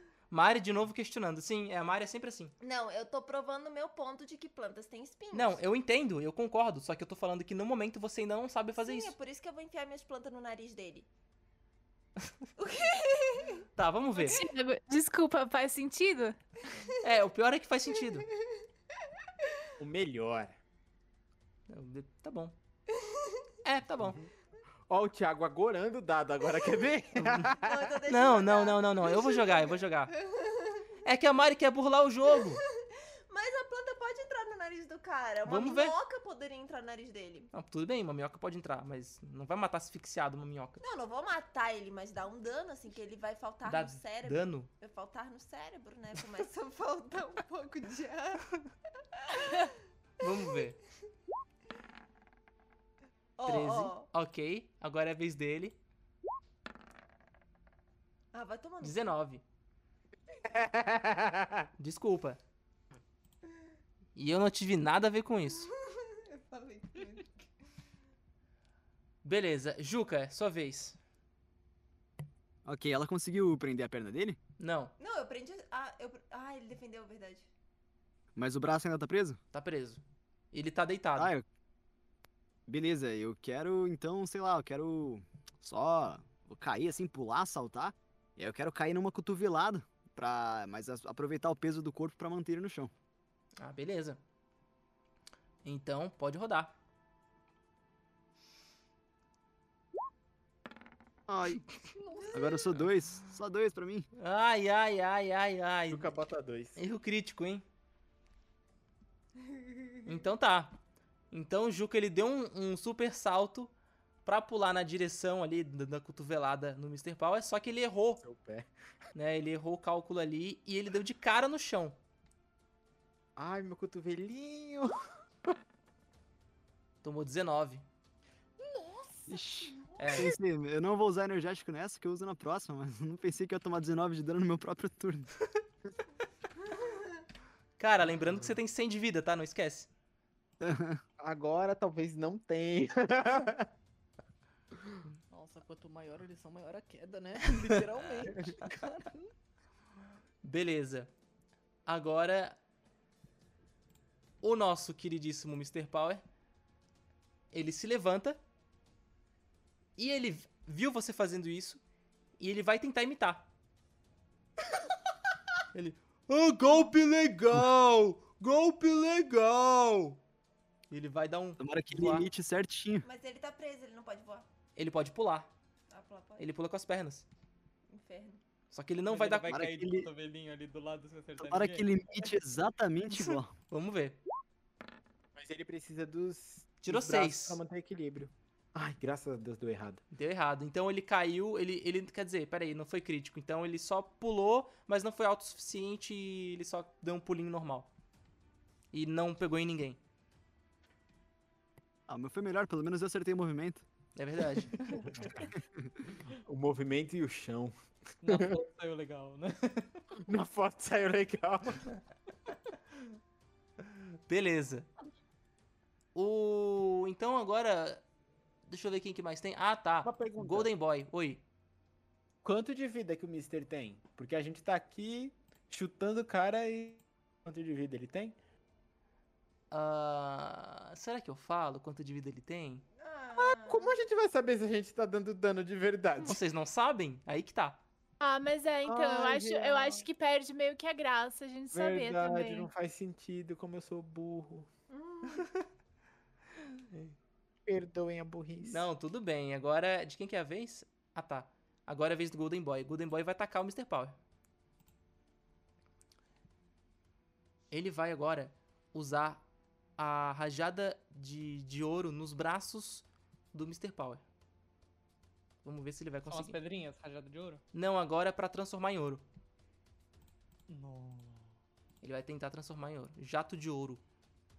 Mari de novo questionando. Sim, é, a Mari é sempre assim. Não, eu tô provando o meu ponto de que plantas têm espinhos. Não, eu entendo, eu concordo, só que eu tô falando que no momento você ainda não sabe fazer Sim, é isso. por isso que eu vou enfiar minhas plantas no nariz dele. Tá, vamos ver. Tiago, Desculpa, faz sentido? É, o pior é que faz sentido. O melhor. Tá bom. É, tá bom. Ó, o Thiago agorando o dado agora, quer ver? Não, Então, eu tô deixando Não, não, andar. não, não, não. Eu vou jogar, eu vou jogar. É que a Mari quer burlar o jogo. Mas a planta pode entrar no nariz do cara. Uma Vamos ver. minhoca poderia entrar no nariz dele. Não, tudo bem, uma minhoca pode entrar, mas não vai matar asfixiado uma minhoca. Não, não vou matar ele, mas dá um dano, assim, que ele vai faltar Dá no cérebro. dano? Vai faltar no cérebro, né? Começa a faltar um pouco de ar. Vamos ver. Ó, 13. ó. Ok, agora é a vez dele. Ah, vai tomando. 19. Desculpa. E eu não tive nada a ver com isso. Eu falei com ele. Beleza, Juca, é sua vez. Ok, ela conseguiu prender a perna dele? Não, Não, eu prendi. Ah, eu... ah, ele defendeu, verdade. Mas o braço ainda tá preso? tá preso. Ele tá deitado. Ah, eu... Beleza, eu quero então, sei lá, eu quero só eu cair assim, pular, saltar. E aí eu quero cair numa cotovelada, pra... mas as- aproveitar o peso do corpo pra manter ele no chão. Ah, beleza. Então, pode rodar. Ai. Agora eu sou dois, só dois pra mim. Ai, ai, ai, ai, ai. Nunca bota dois. Erro crítico, hein? Então tá. Então o Juca ele deu um, um super salto pra pular na direção ali da, da cotovelada no Mr. Power, só que ele errou, Seu pé. né? Ele errou o cálculo ali e ele deu de cara no chão. Ai, meu cotovelinho. Tomou 19. Ixi. É. Pensei, eu não vou usar energético nessa, que eu uso na próxima, mas eu não pensei que eu ia tomar 19 de dano no meu próprio turno. Cara, lembrando que você tem 100 de vida, tá? Não esquece. Agora talvez não tenha. Nossa, quanto maior eles são, maior a queda, né? Literalmente. Beleza. Agora o nosso queridíssimo Mr. Power ele se levanta e ele v- viu você fazendo isso e ele vai tentar imitar. ele, "Ah, golpe legal! Golpe legal! Ele vai dar um. Tomara que Voar. limite certinho. Mas ele tá preso, ele não pode voar. Ele pode pular. Ah, pula, pode. Ele pula com as pernas. Inferno. Só que ele não vai dar. Vai Tomara cair que de ele- cotovelinho ali do lado sem acertar Tomara que ninguém. limite exatamente igual. Vamos ver. Mas ele precisa dos. Tirou dos braços seis. Pra manter equilíbrio. Ai, graças a Deus deu errado. Deu errado. Então ele caiu. Ele, ele. Quer dizer, peraí, não foi crítico. Então ele só pulou, mas não foi alto o suficiente e ele só deu um pulinho normal. E não pegou em ninguém. Ah, o meu foi melhor, pelo menos eu acertei o movimento. É verdade. O movimento e o chão. Na foto saiu legal, né? Na foto saiu legal. Beleza. O. Então agora. Deixa eu ver quem que mais tem. Ah, tá. Uma pergunta. Golden Boy. Oi. Quanto de vida que o Mister tem? Porque a gente tá aqui chutando o cara e. Quanto de vida ele tem? Ah, será que eu falo quanto de vida ele tem? Ah, Como a gente vai saber se a gente tá dando dano de verdade? Vocês não sabem? Aí que tá. Ah, mas é, então, eu, Ai, acho, eu acho que perde meio que a graça a gente saber verdade, também. não faz sentido, como eu sou burro. hum, Perdoem a burrice. Não, tudo bem. Agora, de quem que é a vez? Ah, tá. Agora é a vez do Golden Boy. Golden Boy vai atacar o Mr. Power. Ele vai agora usar a rajada de, de ouro nos braços do Mr. Power. Vamos ver se ele vai São as conseguir. pedrinhas, rajada de ouro. Não, agora é pra transformar em ouro. Nossa. Ele vai tentar transformar em ouro. Jato de ouro.